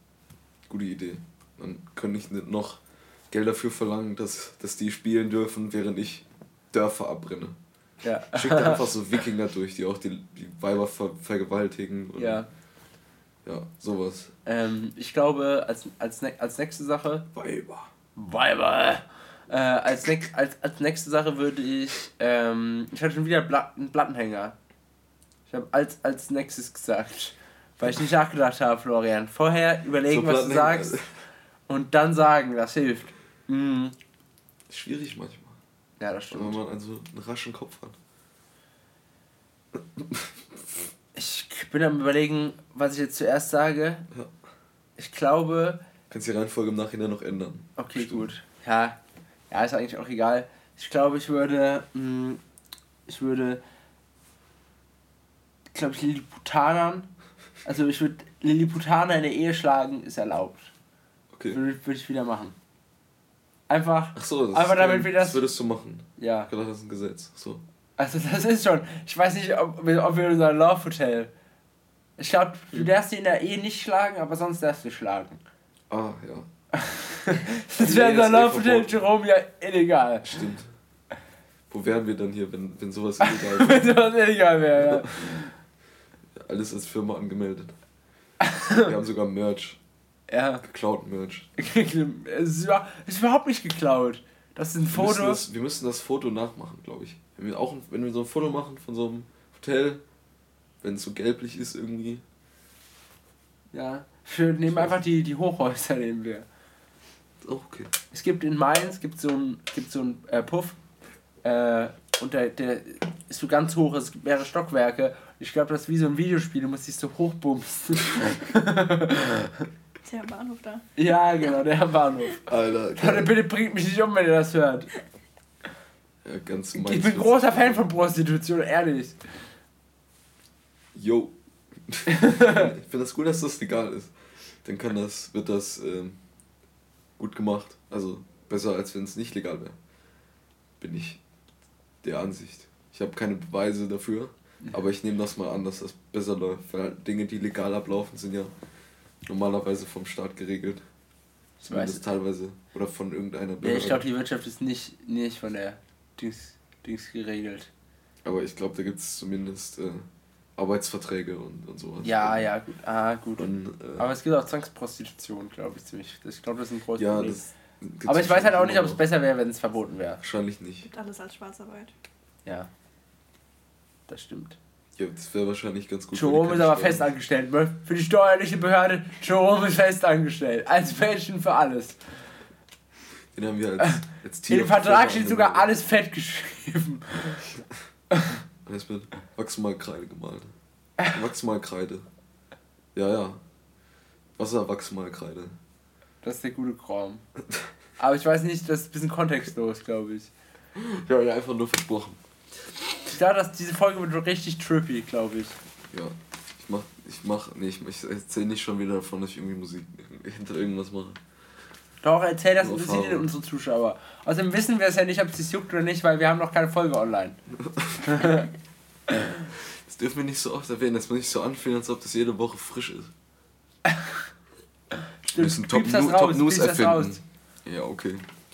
gute Idee. Dann könnte ich nicht noch Geld dafür verlangen, dass, dass die spielen dürfen, während ich Dörfer abbrenne. Ja. Schickt einfach so Wikinger durch, die auch die, die Weiber ver vergewaltigen. Und, ja. Ja, sowas. Ähm, ich glaube, als, als, ne als nächste Sache. Weiber. Weiber! Äh, als, nex als, als nächste Sache würde ich. Ähm, ich hatte schon wieder Bla einen Plattenhänger. Ich habe als, als nächstes gesagt. Weil ich nicht nachgedacht habe, Florian. Vorher überlegen, So was du sagst. Und dann sagen, das hilft. Mhm. Schwierig manchmal, Ja, das wenn stimmt. man also einen raschen Kopf hat. Ich bin am überlegen, was ich jetzt zuerst sage. Ja. Ich glaube. Kannst die Reihenfolge im Nachhinein noch ändern. Okay, Bestimmt. gut. Ja, ja, ist eigentlich auch egal. Ich glaube, ich würde. Mh, ich würde. Glaube ich, Lilliputanern. Also, ich würde Lilliputaner in der Ehe schlagen, ist erlaubt. Okay. Würde, würde ich wieder machen. Einfach. Ach so, das, Aber ist damit wir das- das würdest du machen. Ja. Ich dachte, das ist ein Gesetz. Ach So. Also, das ist schon. Ich weiß nicht, ob, wir- ob wir unser Love Hotel. Ich glaube, du darfst sie in der Ehe nicht schlagen, aber sonst darfst du schlagen. Ah, ja. Das Ja, wäre Love Hotel verboten. Jerome ja illegal. Stimmt. Wo wären wir dann hier, wenn, wenn sowas illegal wäre? Wenn das illegal wäre, Alles als Firma angemeldet. Wir haben sogar Merch. ja. Ja. Geklaut Merch. es ist, über- es ist überhaupt nicht geklaut. Das ist ein Wir müssen, das, wir müssen das Foto nachmachen, glaube ich. Wenn wir, auch, wenn wir so ein Foto machen von so einem Hotel, wenn es so gelblich ist irgendwie. Ja. Wir nehmen einfach die, die Hochhäuser, nehmen wir. Auch okay. Es gibt in Mainz gibt so ein, gibt so ein äh, Puff. Äh, und der, der ist so ganz hoch, es gibt mehrere Stockwerke. Ich glaube, das ist wie so ein Videospiel, du musst dich so hochbumsen. Ist ein Bahnhof da. ja, genau, der Bahnhof. Alter, Leute, bitte bringt mich nicht um, wenn ihr das hört. ja, ganz Ich bin großer Fan von Prostitution, ehrlich. Yo. ich finde das gut, dass das legal ist. Dann kann das, wird das ähm, gut gemacht. Also besser als wenn es nicht legal wäre. Bin ich der Ansicht. Ich habe keine Beweise dafür, aber ich nehme das mal an, dass das besser läuft. Weil Dinge, die legal ablaufen, sind ja normalerweise vom Staat geregelt. Zumindest teilweise. Oder von irgendeiner Ja, Behörde. ich glaube, die Wirtschaft ist nicht, nicht von der Dings, Dings geregelt. aber ich glaube, da gibt es zumindest äh, Arbeitsverträge und, und sowas. Ja, ja, gut. Ah, gut. Und, äh, Aber es gibt auch Zwangsprostitution, glaube ich, ziemlich. Ich glaube, das ist ein großes ja, Problem. Aber ich weiß halt auch nicht, ob es besser wäre, wenn es verboten wäre. Wahrscheinlich nicht. Gibt alles als Schwarzarbeit. Ja. Das stimmt. Ja, das wäre wahrscheinlich ganz gut. Jerome ist aber Steuern- fest angestellt. ne? Für die steuerliche Behörde, Jerome ist fest angestellt. Als Menschen für alles. Den haben wir als, als Tier. In dem Vertrag steht sogar alles fett geschrieben. Alles mit Wachsmalkreide gemalt. Wachsmalkreide. Ja, ja. Wasserwachsmalkreide. Das ist der gute Kram. Aber ich weiß nicht, das ist ein bisschen kontextlos, glaube ich. Ja, ja, einfach nur versprochen. Ich glaube, dass diese Folge wird richtig trippy, glaube ich. Ja. Ich mach, ich mach, nee, ich, ich erzähl nicht schon wieder davon, dass ich irgendwie Musik hinter irgendwas mache. Doch, erzähl das Nur interessiert Erfahrung. unsere Zuschauer. Außerdem wissen wir es ja nicht, ob es sich juckt oder nicht, weil wir haben noch keine Folge online. Das dürfen wir nicht so oft erwähnen, das muss nicht so anfühlen, als ob das jede Woche frisch ist. Wir müssen Top, das raus, Top News erfinden. Ja, okay.